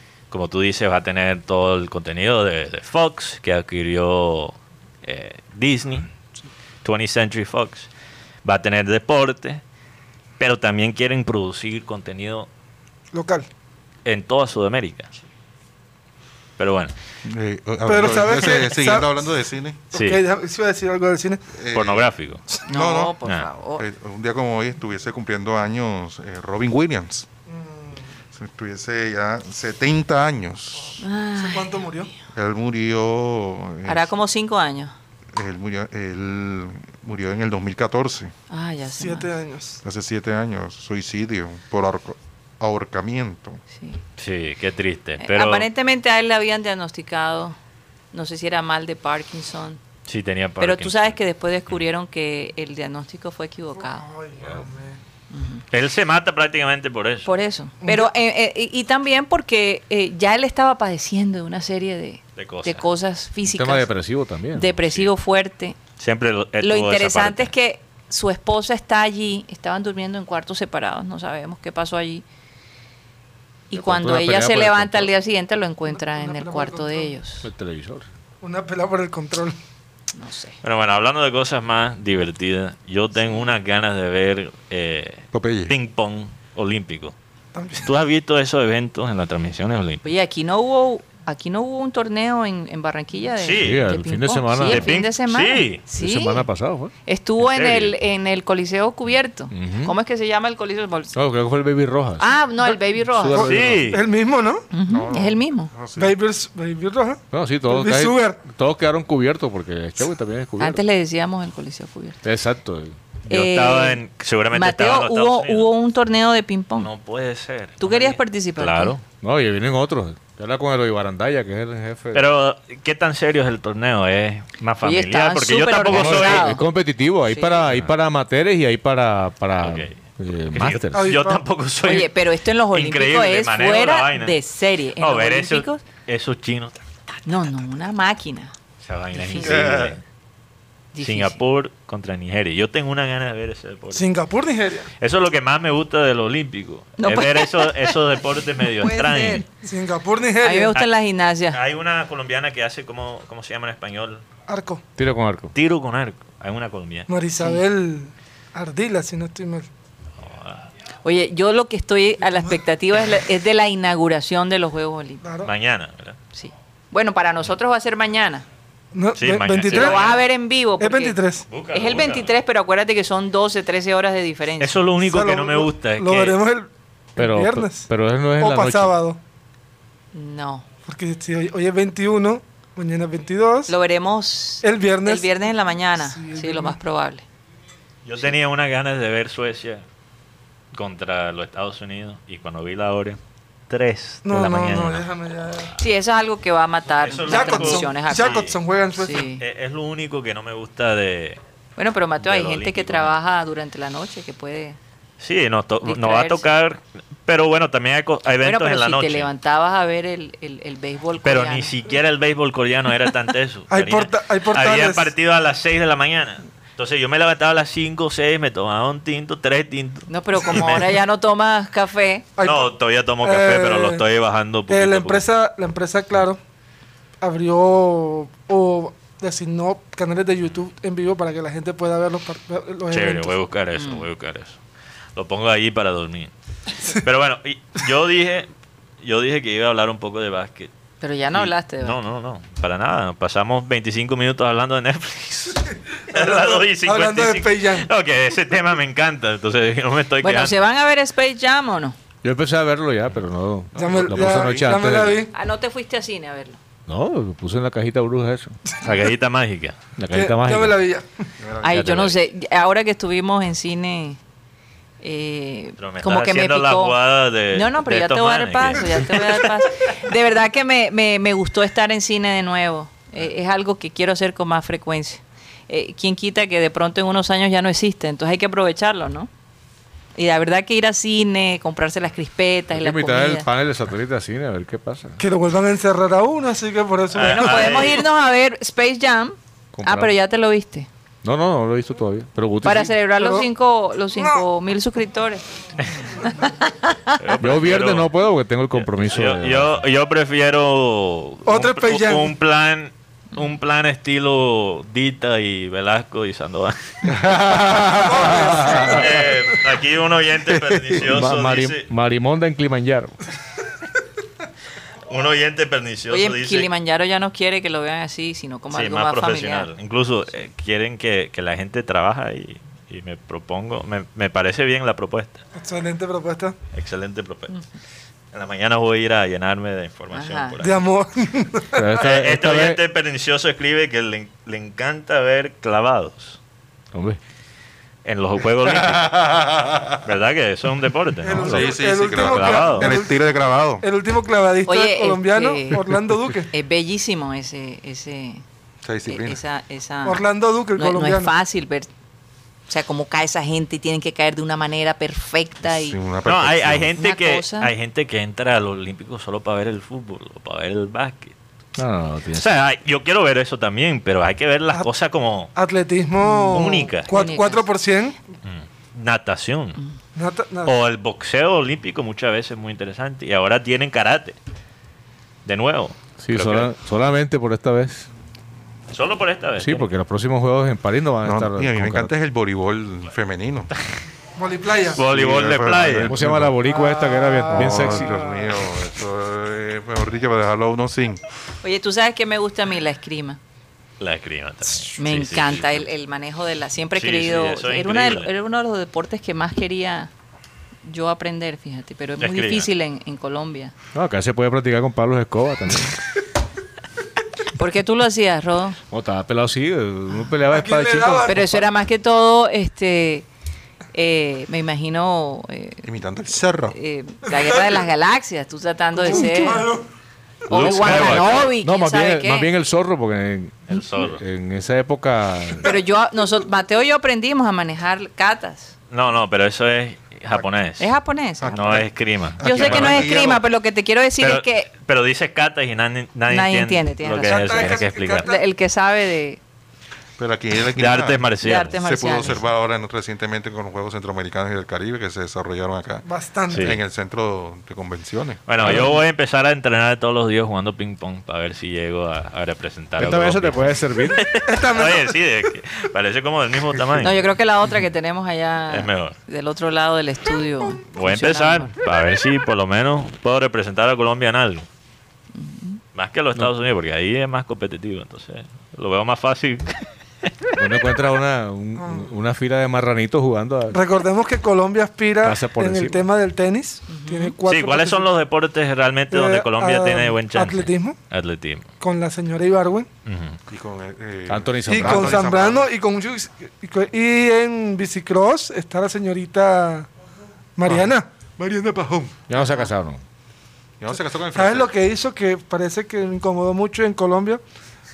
como tú dices, va a tener todo el contenido de, de Fox que adquirió eh, Disney, 20th Century Fox. Va a tener deporte, pero también quieren producir contenido Local. en toda Sudamérica. Pero bueno, Eh, o- Pero hablando- ¿sabes eh, qué? Siguiendo ¿Sabes? hablando de cine. sí. Ok, déjame- sí voy a decir algo del cine. eh, pornográfico. No, no, no. por Ah, favor. eh, un día como hoy estuviese cumpliendo años eh, Robin Williams. Mm. Si Estuviese ya 70 años. ¿Hace cuánto murió? Él murió. eh, Hará como cinco años. él murió, él murió en el 2014, Ah, ya sé. Siete años. hace 7 años. Suicidio por ahorco- ahorcamiento. Sí. Sí, qué triste. Eh, Pero Aparentemente a él le habían diagnosticado, no sé si era mal de Parkinson, sí tenía pero tú Parkinson. sabes que después descubrieron que el diagnóstico fue equivocado. Ay, amén. Él se mata prácticamente por eso. Por eso. Pero eh, eh, y, y también porque eh, ya él estaba padeciendo de una serie de, De cosas. Un físicas. tema depresivo también. depresivo fuerte. Siempre lo, él Lo tuvo esa interesante es parte. que su esposa está allí, estaban durmiendo en cuartos separados, no sabemos qué pasó allí. Y De pronto cuando una ella pelea se por el levanta control. al día siguiente lo encuentra Una- en una el pelea por el cuarto de control. ellos. El televisor. Una pelada por el control. No sé. Pero bueno, hablando de cosas más divertidas, yo tengo unas ganas de ver eh, Popeye. ping pong olímpico. También. ¿Tú has visto esos eventos en las transmisiones olímpicas? Oye, aquí no hubo aquí no hubo un torneo en, en Barranquilla de, Sí, el ping fin de pong. semana. Sí, ¿De el fin ping? de semana. Sí. La Sí. semana pasada fue. Estuvo ¿En en el serio? en el Coliseo cubierto. Ujú. ¿Cómo es que se llama el Coliseo? No, creo que fue el Baby Rojas. Ah, no, el Baby Rojas. Sugar- Sí. El mismo, ¿no? Ujú, Es el mismo. Ah, sí. Baby, Baby Roja. No, sí, todos, El Big casi- Sugar. todos quedaron cubiertos porque el show también es cubierto. Antes le decíamos el Coliseo cubierto. Exacto. Yo Eh, estaba en. Seguramente estaba Mateo, en los hubo, Estados hubo Unidos. un torneo de ping-pong. No puede ser. ¿Tú No querías sabía. participar? Claro. No, y vienen otros. Yo hablaba con el Barandaya, que es el jefe. Pero, ¿qué tan serio es el torneo? Es más Oye, familiar. estaban Porque yo súper tampoco soy. organizados. es, es competitivo. Hay Sí. para hay para amateurs y hay para, para Ah. Ok. eh, Porque masters. Yo, yo Ay, no. tampoco soy. Oye, pero esto en los Olímpicos increíble, es manejo la fuera vaina. de serie. En No, los ver eso- Olímpicos, esos chinos. no, no, una máquina. Esa vaina es Difícil. increíble. Difícil. Singapur contra Nigeria. Yo tengo una gana de ver ese deporte. Singapur, Nigeria. Eso es lo que más me gusta del olímpico. No es puede- ver esos, esos deportes medio Puede extraños. Singapur, A mí me Nigeria. Ah. gustan las gimnasias. Hay una colombiana que hace, como, ¿cómo se llama en español? Arco. Tiro con arco. Tiro con arco. Hay una colombiana. Marisabel Ardila, si no estoy mal. Oye, yo lo que estoy a la expectativa es, la- es de la inauguración de los Juegos Olímpicos. Claro. Mañana, ¿verdad? Sí. Bueno, para nosotros va a ser mañana. No, Sí, ve- mañana. Pero lo 23. vas a ver en vivo. Es porque 23. Búscalo, Es el búscalo. 23, pero acuérdate que son 12, 13 horas de diferencia. Eso es lo único O sea, que lo- no me lo- gusta. Es Lo que veremos el, el Pero, viernes. pero eso no es en o la para noche. sábado. No. Porque si hoy, hoy es 21, mañana es 22. Lo veremos el viernes. el viernes en la mañana. Sí, el sí lo viernes. más probable. yo tenía unas ganas de ver Suecia contra los Estados Unidos. Y cuando vi la hora, 3 de No, la no, mañana. no, déjame ya. Sí, eso es algo que va a matar Eso es lo las que- transmisiones Jacobson, acá. Jacobson pues. juega en Suecia. Sí. Es- es lo único que no me gusta de, Bueno, pero Mateo, De hay lo gente que olímpico, ¿no? trabaja durante la noche, que puede... Sí, nos, to- nos va a Distraerse. tocar, pero bueno, también hay, co- hay Bueno, eventos pero en la si noche. te levantabas a ver el, el, el béisbol pero coreano. ni siquiera el béisbol coreano era tan teso. Hay Tenía- porta- hay Había portales. partido a las 6 de la mañana. Entonces yo me levantaba a las 5 o 6, me tomaba un tinto, tres tintos. No, pero como ahora ya no tomas café, Hay- no, todavía tomo café, Eh, pero lo estoy bajando poquito eh, la a poquito. empresa, la empresa Claro abrió o designó canales de YouTube en vivo para que la gente pueda ver los, par- los Chévere, eventos. voy a buscar eso, voy a Mm. buscar eso. Lo pongo ahí para dormir. Pero bueno, y- yo dije, yo dije que iba a hablar un poco de básquet. pero ya no Y- hablaste. de No, no, no, para nada. Pasamos 25 minutos hablando de Netflix. A las Hablando- 2 y 55. hablando de Space Jam. No, que ese tema me encanta, entonces yo me estoy bueno, quedando. ¿se van a ver Space Jam o no? Yo empecé a verlo ya, pero no. Ya me, lo ya- puse anoche ya antes me la de- vi. Ah, no te fuiste a cine a verlo. No, lo puse en la cajita bruja eso. La cajita mágica. La Ya, cajita ya mágica. me la vi ya. Ay, Ya te yo la no vi. sé. Ahora que estuvimos en cine, eh, Pero me como estás que me haciendo la picó. jugada de- no, no, de pero ya estos te voy a dar el manes paso, que- ya te voy a dar el paso. De verdad que me, me- me gustó estar en cine de nuevo. Eh, es algo que quiero hacer con más frecuencia. Eh, ¿Quién quita que de pronto en unos años ya no existe? Entonces hay que aprovecharlo, ¿no? Y la verdad que ir a cine, comprarse las crispetas y Hay que la invitar el comida. panel de satélite a cine a ver qué pasa. Que lo vuelvan a encerrar a uno, así que por eso. Bueno, Ay. podemos irnos a ver Space Jam. Ah, Compramos. pero ya te lo viste. No, no, no lo he visto todavía. Pero Guti Para sí. celebrar los Pero- cinco, los cinco mil suscriptores. Yo viernes Pero- no puedo porque tengo el compromiso. Yo, de- yo, yo prefiero Otro un, Space Jam. un plan un plan estilo Dita y Velasco y Sandoval. Eh, aquí un oyente Ma- pernicioso Mari- dice, Marimonda en Kilimanjaro. un oyente pernicioso Oye, dice Kilimanjaro ya no quiere que lo vean así, sino como Sí, algo más, más, profesional. familiar. Incluso eh, quieren que, que la gente trabaja y, y me propongo, me, me parece bien la propuesta. Excelente propuesta. Excelente propuesta. En la mañana voy a ir a llenarme de información Mm. Ajá. por ahí. De amor. Pero esta- Eh, este esta vez- oyente pernicioso escribe que le, le encanta ver clavados Hombre, en los Juegos Olímpicos. ¿Verdad que eso es un deporte? ¿no? El- Los- Sí, sí, el sí, último Eh, grabado. cla- El el- estilo de grabado. el último clavadista Oye, colombiano, este- Orlando Duque. Es bellísimo ese, ese, e, Esa disciplina. esa, esa. Orlando Duque, el Ah. no, es- no colombiano. es fácil ver, o sea, cómo cae esa gente y tienen que caer de una manera perfecta y Sí, una No, hay, hay perfección. gente Una que, cosa. hay gente que entra a los Olímpicos solo para ver el fútbol o para ver el básquet. no, no, no, O tienes- sea, hay- yo quiero ver eso también, pero hay que ver las Ah. cosas como Atletismo. Mm, Única. cua- Única. 4%. natación. Nata- na- O el boxeo olímpico muchas veces es muy interesante. Y ahora tienen karate. De nuevo. Sí, Creo que- sola- solamente por esta vez. solo por esta vez. Sí, porque los próximos juegos en París no van a No, estar. y a mí con me encanta cara- es el voleibol femenino. Oh. Voliplaya. Voleibol Sí, de fue- playa. ¿Cómo se llama la boricua esta que era bien, bien No, sexy? Ah, Dios mío, eso es mejor dicho para dejarlo a uno sin. Oye, tú sabes que me gusta a mí la esgrima. La esgrima Me también. Sí, sí, encanta sí. el, el manejo de la. Siempre he Sí, querido. sí, eso es era, una de- increíble. era uno de los deportes que más quería yo aprender, fíjate, pero es La muy esgrima. difícil en, en Colombia. No, acá se puede practicar con Pablo Escoba también. ¿Por qué tú lo hacías, Rodo? No, estaba pelado así, uno peleaba de ¿A espada quién de le chico. daba? Pero eso era más que todo, este, eh, me imagino, eh, Imitando el cerro. eh, la guerra de las galaxias, tú tratando de ser Claro. o de Luke Skywalker. Wananobi, No, quién más sabe bien, qué. más bien el zorro, porque en, El zorro. en esa época. Pero yo, nosotros, Mateo y yo aprendimos a manejar catas. No, no, pero eso es japonés. Es japonés. es Ah, No es esgrima. japonés. Yo sé que no es esgrima, pero lo que te quiero decir pero, es que pero dices catas y nadie, nadie, Nadie entiende, entiende, tienes lo que razón. es eso. Tienes que Catas, explicar. catas. el que sabe de, Pero aquí en la De esquina artes marciales. De artes se pudo marciales. observar ahora en- recientemente con los Juegos Centroamericanos y del Caribe que se desarrollaron acá Bastante. Sí. en el centro de convenciones. Bueno, yo voy a empezar a entrenar todos los días jugando ping pong para ver si llego a, a representar. a Esta vez eso te Colombia. puede servir. Oye, sí, de que parece como del mismo tamaño. No, yo creo que la otra que tenemos allá Es mejor. del otro lado del estudio. Voy a funciona empezar mejor. para ver si por lo menos puedo representar a Colombia en algo. Más que a los Estados Unidos, porque ahí es más competitivo. Entonces, lo veo más fácil. Uno encuentra una, un- una fila de marranitos jugando a. Recordemos que Colombia aspira Pasa por en el encima. tema del tenis. Tiene cuatro sí, ¿cuáles son los deportes realmente Eh, donde Colombia ah, tiene buen chance? atletismo. Atletismo. participantes Con la señora Ibarwen. Ujú. Y con, eh, eh, Anthony Y Y Zambrano. con Zambrano. Y, con, y con- y en bicicross está la señorita Mariana. Mariana Pajón. Ya no se ha casado, ¿no? Y no se casó con el ¿Sabes francés. lo que hizo que parece que me incomodó mucho en Colombia?